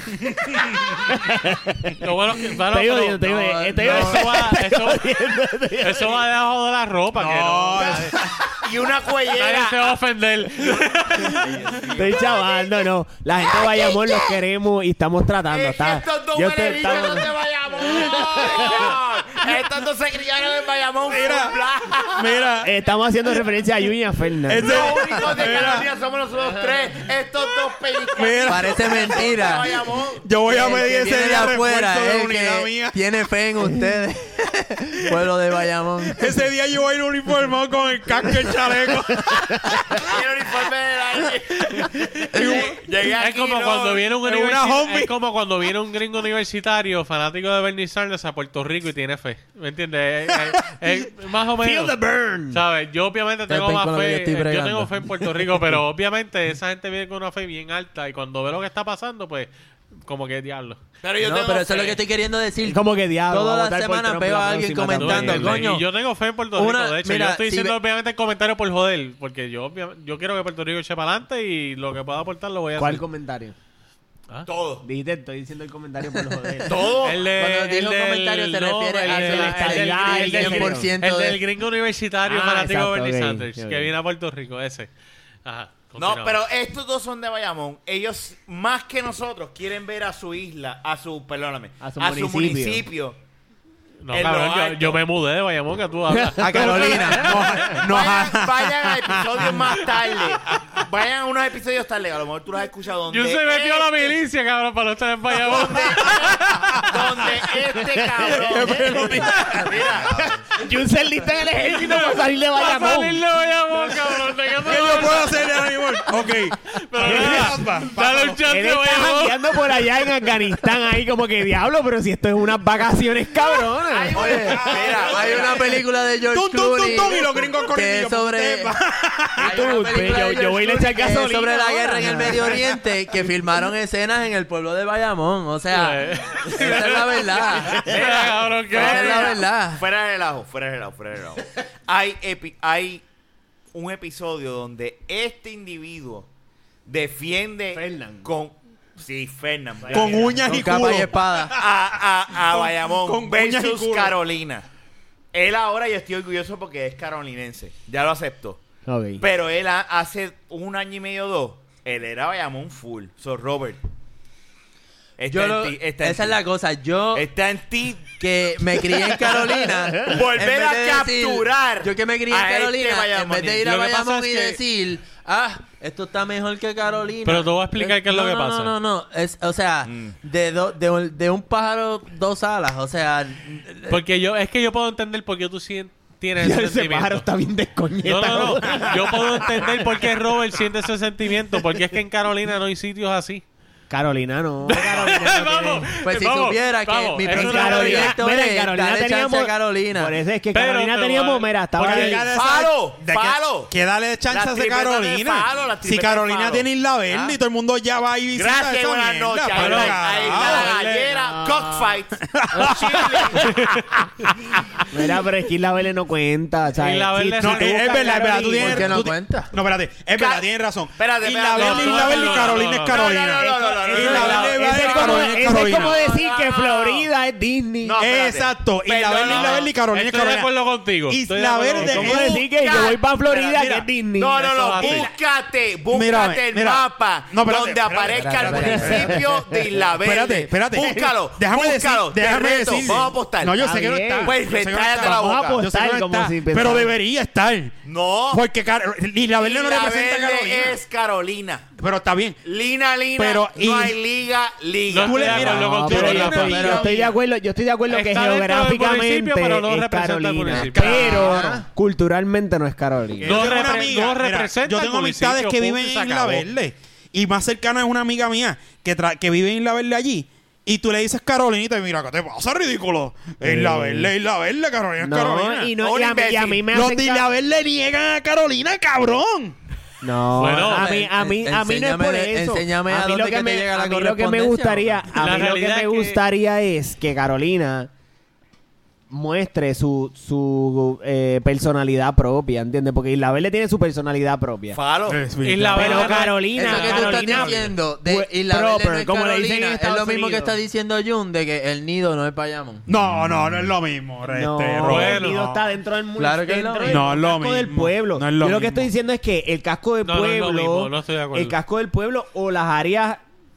Lo bueno que- bueno, Te digo, pero- yo te digo, Ah, no, eh, te no, digo- eso va, eso, eso va debajo de la ropa, que no. Y una Nadie cuellera. se va a ofender. Estoy chavando, no. La gente de Bayamón los queremos y estamos tratando. Es que Está, estos dos yo huele te- bichos estamos- son de Bayamón. estos dos se criaron en Bayamón. Mira. Bla. Mira, estamos haciendo referencia a Yuña Fernández. Ese- Los únicos de Mira. Canarias somos nosotros tres. Estos dos pellizcos. Mira. Parece mentira. Bayamón. yo voy a El medir que ese viene de día afuera refuerzo es eh, de el unidad que mía. Tiene fe en ustedes. Pueblo de Bayamón. Ese día yo voy a ir uniformado con el casco y el chaleco. Tiene uniforme de la Llegué aquí, Es como no. cuando viene un Es una universitario. homie. Es como cuando viene un gringo universitario fanático de Bernie Sanders a Puerto Rico y tiene fe. ¿Me entiendes? Es- es- es más o menos. ¿Sabes? Yo obviamente tengo ven más con lo que yo fe. estoy eh, Yo bregando. tengo fe en Puerto Rico, pero obviamente esa gente viene con una fe bien alta y cuando ve lo que está pasando, pues, como que diablo. Pero yo no, tengo pero eso fe. es lo que estoy queriendo decir. Como que diablo. va Todas a las votar por semanas Trump veo a la alguien próxima comentando, también. coño. Y yo tengo fe en Puerto Rico. Una- de hecho, mira, yo estoy si diciendo ve- obviamente el comentario por joder, porque yo, obvia- yo quiero que Puerto Rico eche para adelante y lo que pueda aportar lo voy a ¿Cuál hacer. comentario? Todo. Dijiste, estoy diciendo el comentario por los joder. Todo. El Cuando dijo del- comentario se refiere el a del- la el del- estabilidad el y del- el 100% El de- del gringo universitario Ah, fanático exacto, de Bernie ok, Sanders, ok. que viene a Puerto Rico, ese. Ajá. No, continuamos. pero estos dos son de Bayamón. Ellos, más que nosotros, quieren ver a su isla, a su, perdóname, A a su su, municipio. municipio. No, en cabrón, lo yo- alto. yo, me mudé de Bayamón, que tú hablas. Ah, A Carolina. No, no, Vayan, vayan a episodios más tarde. Vayan a unos episodios tarde. A lo mejor tú los has escuchado. Donde Yo se metió a la este- milicia, cabrón, para no estar en Bayamón. Donde este cabrón. Mira, Junser listo en el ejército para salir de Para salir Bayamón. de Bayamón, cabrón. ¿De qué ¿Qué yo puedo hacer, animal? Ok. Pero nada, dale un Él chance a está Bayamón. jangueando por allá en Afganistán ahí como que diablo, pero si esto es unas vacaciones cabronas. hay Oye, una- mira, hay una película de George Tum, tum, tum, Clooney. tum, y los gringos que corriendo, es sobre. ustedes van. Hay Tú, una pues, película yo- de yo George voy a ir a echar Clooney que es gasolina sobre la ahora. guerra en el Medio Oriente que filmaron escenas en el pueblo de Bayamón. O sea, Eh. esa es la verdad. Mira, cabrón, qué Fuera Esa de es la relajo, verdad. Fuera de relajo, fuera de relajo, fuera de relajo. Hay, epi- hay un episodio donde este individuo defiende Fernan. con... Sí, Fernando. Con uñas Con y capa y culo. espada. a, a, a Con- Bayamón con uñas y versus culo. Carolina. Él ahora yo estoy orgulloso porque es carolinense. Ya lo acepto. Ok. Pero él ha- hace un año y medio dos, él era Bayamón full. So Robert. Está Yo en lo- ti, está en esa es ti. la cosa. Yo Está en ti. que me crié en Carolina. Volver en vez a de capturar yo que me crié a en este Carolina. en vez de ir a Lo que pasa Bayamón es y que- decir, ah, esto está mejor que Carolina. Pero te voy a explicar qué es lo No, que no, pasa. No, no, no. Es, o sea, Mm. de, do- de, un- de un pájaro, dos alas. O sea, Porque yo, es que yo puedo entender por qué tú sien- tienes ese Ese sentimiento. pájaro está bien No, descoñeta. no, no. Yo puedo entender por qué Robert siente ese sentimiento. Porque es que en Carolina no hay sitios así. Carolina no. vamos. Pues si vamos, supiera vamos, que mi eso En no principal debería- Carolina, proyecto mira, es en Carolina darle chance teníamos. a Carolina. Por eso es que en Pero Carolina te teníamos, voy- mira, estaba porque ahí. ya de- Falo, Falo, falo. Que dale chance a Las ese tripletas de Carolina. falo, las si tripletas de Carolina falo. ¿Ah? tiene Isla Verde y todo el mundo ya va y visita Gracias, esa buenas mierda, noches. Ahí pero está ahí está carajo. la gallera, cockfight, Mira, pero es que Isla Verde no cuenta. o sea, Isla si- Verde si No, no- tú es, es buscas verdad, es verdad. Tú Carolina- tienes, ¿Por qué no tú ti- cuenta? No, espérate. Es verdad, Ca- tienes razón. Espérate, Isla espérate. Verde, No, Isla no, Verde no, y Carolina no, es no. Carolina. No, no, no, no, no, Isla no, no, Verde, no, Isla Eso Verde es y como, Carolina es eso es como Carolina. decir que No. Florida es Disney. No, espérate. Exacto. Isla Perdóname. Verde, Isla Verde y Carolina es Estoy de Carolina. acuerdo contigo. estoy de Isla acuerdo Verde ¿Cómo contigo. es- decir que yo voy para Florida Mira, que es Disney? No, no, Eso no. hace. Búscate, búscate Mira, el mira. mapa No, espérate, donde espérate, aparezca espérate, el espérate. municipio de Isla Verde. Espérate, espérate. Búscalo. Déjame búscalo. decir, te déjame reto, decir. Vamos a apostar. No, yo Está sé que no bien. está. Pues, Yo sé que no cállate está. la Vamos a boca. Yo sé que apostar no como está, si Pero debería estar. No. Porque Car- Isla Verde no Isla representa a Verde Carolina. es Carolina. Pero está bien. Lina, Lina. Pero y- no hay liga, liga. No Tú le- estoy de mira, acuerdo No, contigo, pero tú le- yo, Rafa. estoy- yo estoy de acuerdo, yo estoy de acuerdo que Está dentro del geográficamente municipio, pero no es representa el Carolina, municipio. Ah. pero Claro. culturalmente no es Carolina. No Yo tengo una repre- amiga, no mira, representa Yo tengo el amistades que municipio, viven punto, en se Isla acabó. Verde. Y más cercana es una amiga mía que, tra- que vive en Isla Verde allí. Y tú le dices Carolinita y mira, ¿qué te pasa, ridículo? Eh. Isla Verde, Isla Verde, Carolina, es Carolina. No, y, no, Un y, a, mí- y a mí imbécil. me Los hacen de ca- Isla Verde niegan a Carolina, cabrón. No, Bueno, a mí, a mí, a mí no es por enséñame- eso. enséñame a mí dónde lo que te me- llega la a mí lo que me correspondencia, gustaría, ¿no? a La mí lo que realidad me es que- gustaría es que Carolina muestre su, su eh, personalidad propia, ¿entiendes? Porque Isla Verde tiene su personalidad propia. Falo. Isla Verde Pero no- Carolina, Eso que tú estás Carolina, diciendo de Pues, Isla Verde no proper, es como le dicen en Carolina, es lo Estados mismo que Unidos. está diciendo Jun de que el nido no es Payamon. No, no, no es lo mismo. este, No, Robert. el nido está dentro del mundo. Claro que dentro no. del No es lo casco del mismo. pueblo. No es lo Yo lo que mismo. estoy diciendo es que el casco del No, no es lo pueblo, mismo, no estoy de acuerdo. el casco del pueblo o las áreas,